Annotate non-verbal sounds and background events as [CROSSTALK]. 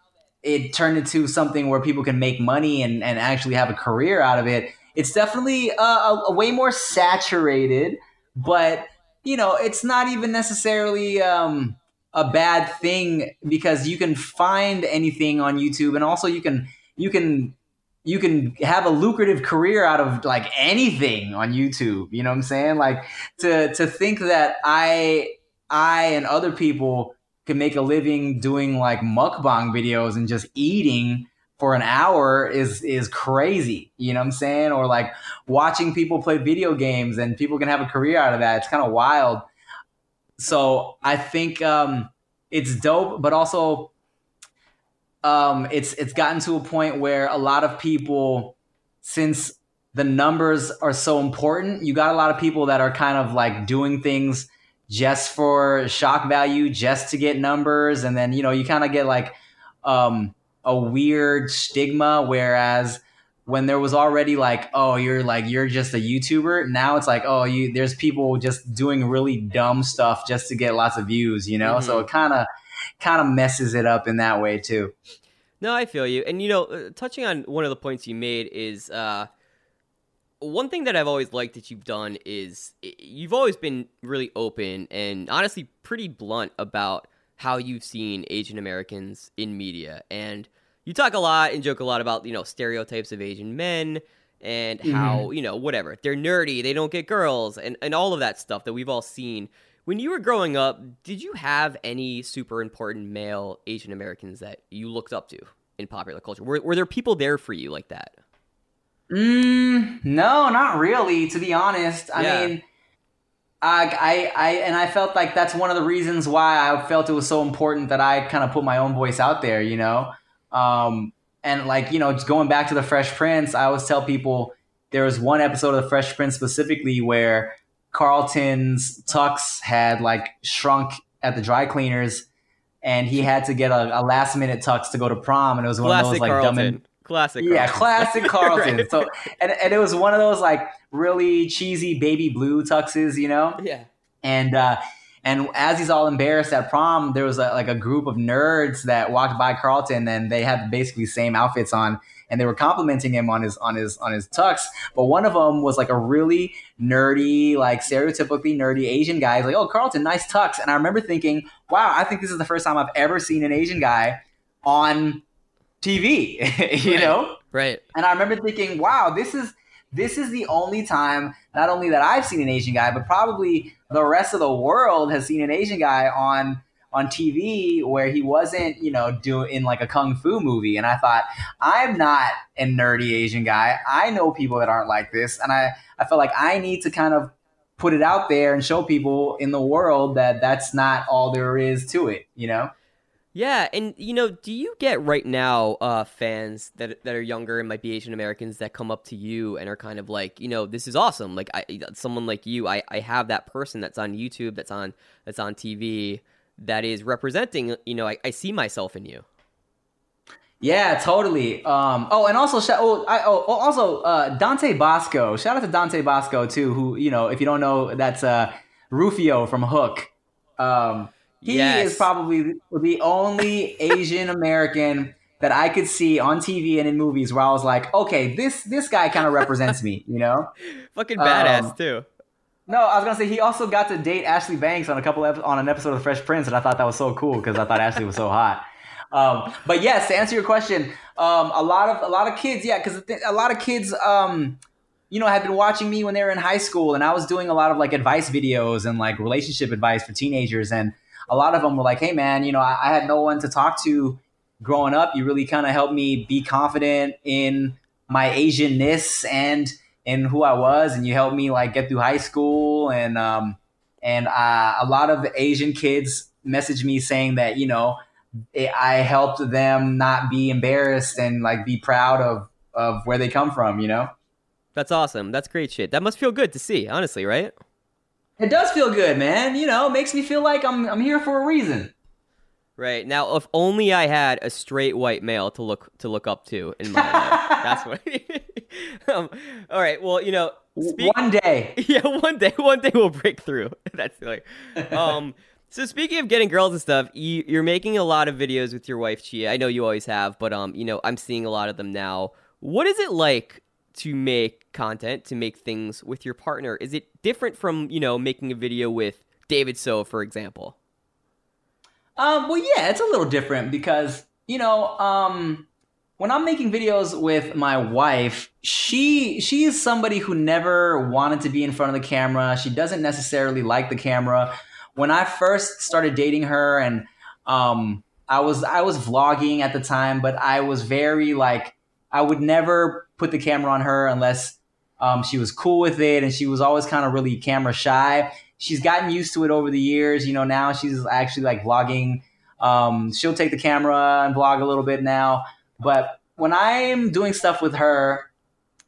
it turned into something where people can make money and, and actually have a career out of it, it's definitely a, a, a way more saturated, but you know, it's not even necessarily um, a bad thing because you can find anything on YouTube, and also you can you can you can have a lucrative career out of like anything on YouTube. You know what I'm saying? Like to to think that I I and other people can make a living doing like mukbang videos and just eating for an hour is is crazy. You know what I'm saying? Or like watching people play video games and people can have a career out of that. It's kind of wild. So I think um, it's dope, but also um, it's it's gotten to a point where a lot of people, since the numbers are so important, you got a lot of people that are kind of like doing things just for shock value, just to get numbers, and then you know you kind of get like um, a weird stigma. Whereas when there was already like, oh, you're like you're just a YouTuber, now it's like, oh, you there's people just doing really dumb stuff just to get lots of views, you know. Mm-hmm. So it kind of kind of messes it up in that way too. No, I feel you. And you know, uh, touching on one of the points you made is uh one thing that I've always liked that you've done is you've always been really open and honestly pretty blunt about how you've seen Asian Americans in media. And you talk a lot and joke a lot about, you know, stereotypes of Asian men and how, mm-hmm. you know, whatever. They're nerdy, they don't get girls, and, and all of that stuff that we've all seen. When you were growing up, did you have any super important male Asian Americans that you looked up to in popular culture? Were, were there people there for you like that? Mm, no, not really. To be honest, I yeah. mean, I, I, I, and I felt like that's one of the reasons why I felt it was so important that I kind of put my own voice out there. You know, um, and like you know, just going back to the Fresh Prince, I always tell people there was one episode of the Fresh Prince specifically where Carlton's tux had like shrunk at the dry cleaners, and he had to get a, a last minute tux to go to prom, and it was one Classic of those like Carlton. dumb. And, Classic. Yeah, classic [LAUGHS] Carlton. right. So and, and it was one of those like really cheesy baby blue tuxes, you know? Yeah. And uh and as he's all embarrassed at prom, there was a, like a group of nerds that walked by Carlton and they had basically same outfits on and they were complimenting him on his on his on his tux. But one of them was like a really nerdy, like stereotypically nerdy Asian guy. He's like, "Oh, Carlton, nice tux." And I remember thinking, "Wow, I think this is the first time I've ever seen an Asian guy on TV, [LAUGHS] you right. know? Right. And I remember thinking, wow, this is this is the only time not only that I've seen an Asian guy, but probably the rest of the world has seen an Asian guy on on TV where he wasn't, you know, doing in like a kung fu movie. And I thought, I'm not a nerdy Asian guy. I know people that aren't like this, and I I felt like I need to kind of put it out there and show people in the world that that's not all there is to it, you know? Yeah, and you know, do you get right now uh, fans that that are younger and might be Asian Americans that come up to you and are kind of like, you know, this is awesome. Like I, someone like you, I, I have that person that's on YouTube, that's on that's on TV, that is representing. You know, I, I see myself in you. Yeah, totally. Um, oh, and also, oh, I, oh, oh, also uh, Dante Basco. Shout out to Dante Basco too. Who you know, if you don't know, that's uh, Rufio from Hook. Um, he yes. is probably the only Asian American that I could see on TV and in movies where I was like, okay, this this guy kind of represents me, you know? [LAUGHS] Fucking badass um, too. No, I was gonna say he also got to date Ashley Banks on a couple ep- on an episode of Fresh Prince, and I thought that was so cool because I thought Ashley was so hot. Um, but yes, to answer your question, um, a lot of a lot of kids, yeah, because a lot of kids, um, you know, had been watching me when they were in high school, and I was doing a lot of like advice videos and like relationship advice for teenagers, and a lot of them were like, hey, man, you know, I, I had no one to talk to growing up. You really kind of helped me be confident in my Asianness and in who I was. And you helped me like get through high school. And, um, and uh, a lot of Asian kids messaged me saying that, you know, it, I helped them not be embarrassed and like be proud of, of where they come from, you know? That's awesome. That's great shit. That must feel good to see, honestly, right? It does feel good, man. You know, it makes me feel like I'm I'm here for a reason. Right now, if only I had a straight white male to look to look up to in my life. [LAUGHS] That's what. [LAUGHS] um, all right. Well, you know, speak- one day. [LAUGHS] Yeah, one day. One day we'll break through. That's like. Um. so speaking of getting girls and stuff, you, you're making a lot of videos with your wife Chia. I know you always have, but um, you know, I'm seeing a lot of them now. What is it like to make content, to make things with your partner? Is it different from, you know, making a video with David So, for example? Um, well, yeah, it's a little different because, you know, um, when I'm making videos with my wife, she she is somebody who never wanted to be in front of the camera. She doesn't necessarily like the camera. When I first started dating her and Um, I was I was vlogging at the time, but I was very like I would never put the camera on her unless um, she was cool with it, and she was always kind of really camera shy. She's gotten used to it over the years. You know, now she's actually like vlogging. Um, she'll take the camera and vlog a little bit now, but when I'm doing stuff with her,